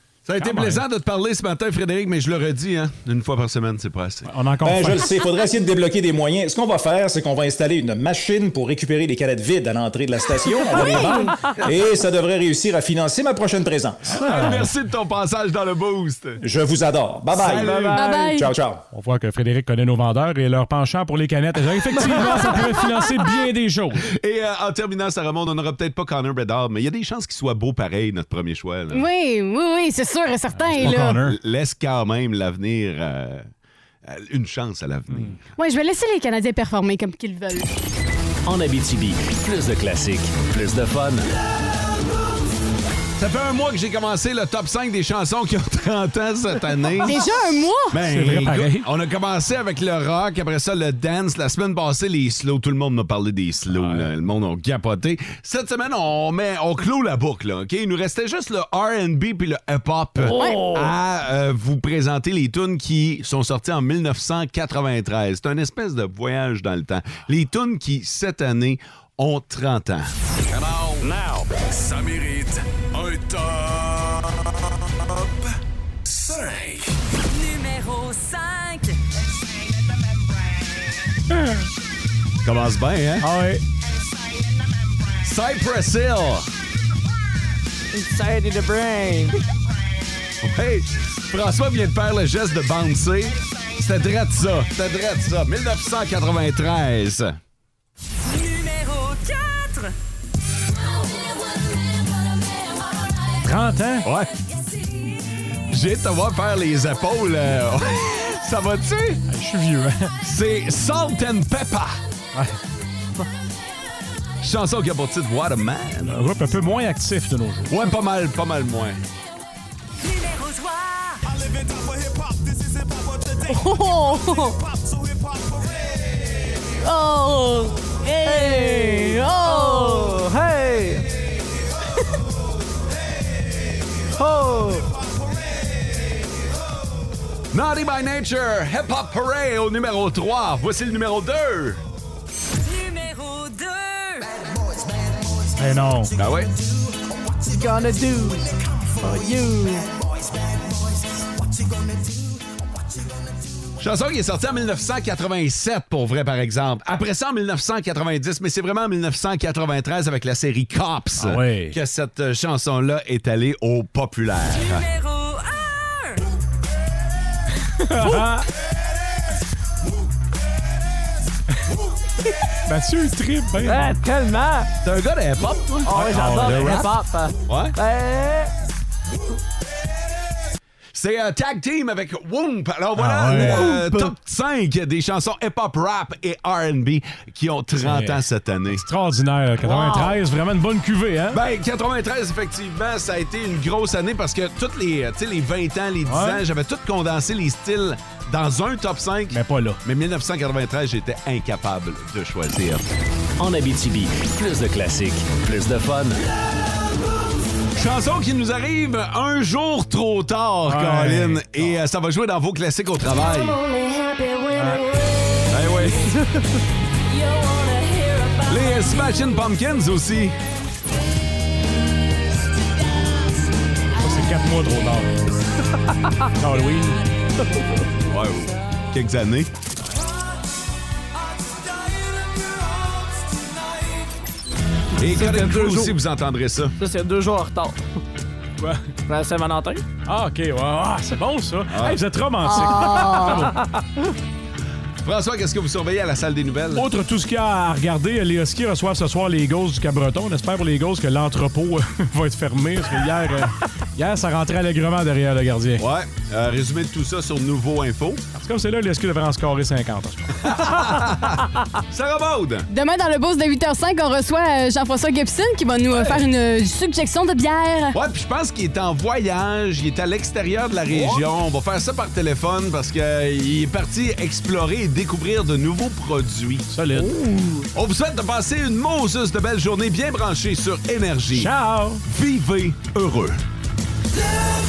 Ça a été Quand même. plaisant de te parler ce matin, Frédéric, mais je le redis, hein, une fois par semaine, c'est pas assez. On a encore Ben, je le sais, il faudrait essayer de débloquer des moyens. Ce qu'on va faire, c'est qu'on va installer une machine pour récupérer les canettes vides à l'entrée de la station. On va les vendre et ça devrait réussir à financer ma prochaine présence. Merci de ton passage dans le boost. Je vous adore. Bye bye. Salut. Bye-bye. Ciao, ciao. On voit que Frédéric connaît nos vendeurs et leur penchant pour les canettes. Effectivement, ça pourrait financer bien des choses. Et euh, en terminant, Sarah Maud, on n'aura peut-être pas Connor Bedard, mais il y a des chances qu'il soit beau pareil, notre premier choix. là. Oui, oui, oui, c'est sûr et certain. Pas là. Connor. Laisse quand même l'avenir, euh, euh, une chance à l'avenir. Ouais, je vais laisser les Canadiens performer comme qu'ils veulent. En Abitibi, plus de classiques, plus de fun. Ça fait un mois que j'ai commencé le top 5 des chansons qui ont 30 ans cette année. Déjà un mois? Ben, C'est vrai, écoute, pareil. on a commencé avec le rock, après ça le dance. La semaine passée, les slow. Tout le monde m'a parlé des slow. là. Le monde a capoté. Cette semaine, on, met, on clôt la boucle. là, OK? Il nous restait juste le RB puis le hip-hop Ouais. à euh, vous présenter les tunes qui sont sorties en 1993. C'est un espèce de voyage dans le temps. Les tunes qui, cette année, ont 30 ans. Come on. Now. Ça mérite un top 5. Numéro 5. Commence bien, hein? Ah ouais. Cypress Hill. Inside the brain. Hey, François vient de faire le geste de bouncer. C'était drette ça, c'était drette ça. 1993. Numéro 4. 30 ans? Ouais. J'ai hâte de te voir faire les épaules. euh, ça va-tu? Je suis vieux. hein. C'est Salt and Pepper. Chanson qui a pour titre What a Man. Un groupe un peu moins actif de nos jours. Ouais, pas mal, pas mal moins. Numéro 3. Oh! Oh! Hey! Oh! Hey! Oh! Naughty by Nature, Hip Hop Parade au numéro 3. Voici le numéro 2. Numéro 2. Eh non. Ben ouais. Gonna do for you. Chanson qui est sortie en 1987 pour vrai, par exemple. Après ça, en 1990, mais c'est vraiment en 1993 avec la série Cops Ah ouais. que cette euh, chanson-là est allée au populaire. Numéro 1. Mathieu, il trip, ben. Ah, tellement! T'es un gars de hip-hop, toi? Ah ouais, j'adore Ah, le le rap. hip-hop. Ouais? Hey! C'est euh, Tag Team avec Whoomp. Alors voilà Ah ouais. le euh, Whoomp. top 5 des chansons hip-hop, rap et R&B qui ont 30 Ouais. ans cette année. Extraordinaire. 93, vraiment une bonne cuvée, hein? Ben, 93, effectivement, ça a été une grosse année parce que toutes les, euh, tu sais, les 20 ans, les 10 ans, j'avais tout condensé les styles dans un top 5. Mais pas là. Mais 1993, j'étais incapable de choisir. En Abitibi, plus de classiques, plus de fun. Chanson qui nous arrive un jour trop tard, Caroline. Et euh, ça va jouer dans vos classiques au travail. Ben oui. Les Smashing Pumpkins aussi. C'est 4 mois trop tard. Halloween. Ouais, ou quelques années. Et Ça, Colin c'est Crew deux jours. aussi, vous entendrez ça. Ça, c'est deux jours en retard. Quoi? La Saint-Valentin. Ah, OK. ouais. Ah, c'est bon, ça. Hey, vous êtes romantique. Ah. Ah. François, qu'est-ce que vous surveillez à la salle des nouvelles? Autre tout ce qu'il y a à regarder, les Huskies reçoivent ce soir les Ghosts du Cabreton. On espère pour les Ghosts que l'entrepôt va être fermé parce que hier, euh, hier, ça rentrait allègrement derrière le gardien. Ouais. Euh, résumé de tout ça sur Nouveau Info. C'est comme c'est là, les Huskies devraient en scorer 50. Sarah Baud! Demain, dans le boss de 8h05, on reçoit euh, Jean-François Gibson qui va nous euh, faire une euh, suggestion de bière. Ouais, puis je pense qu'il est en voyage, il est à l'extérieur de la région. On va faire ça par téléphone parce qu'il est parti explorer et découvrir de nouveaux produits. Solide. On vous souhaite de passer une Moses de belle journée bien branchée sur Énergie. Ciao! Vivez heureux.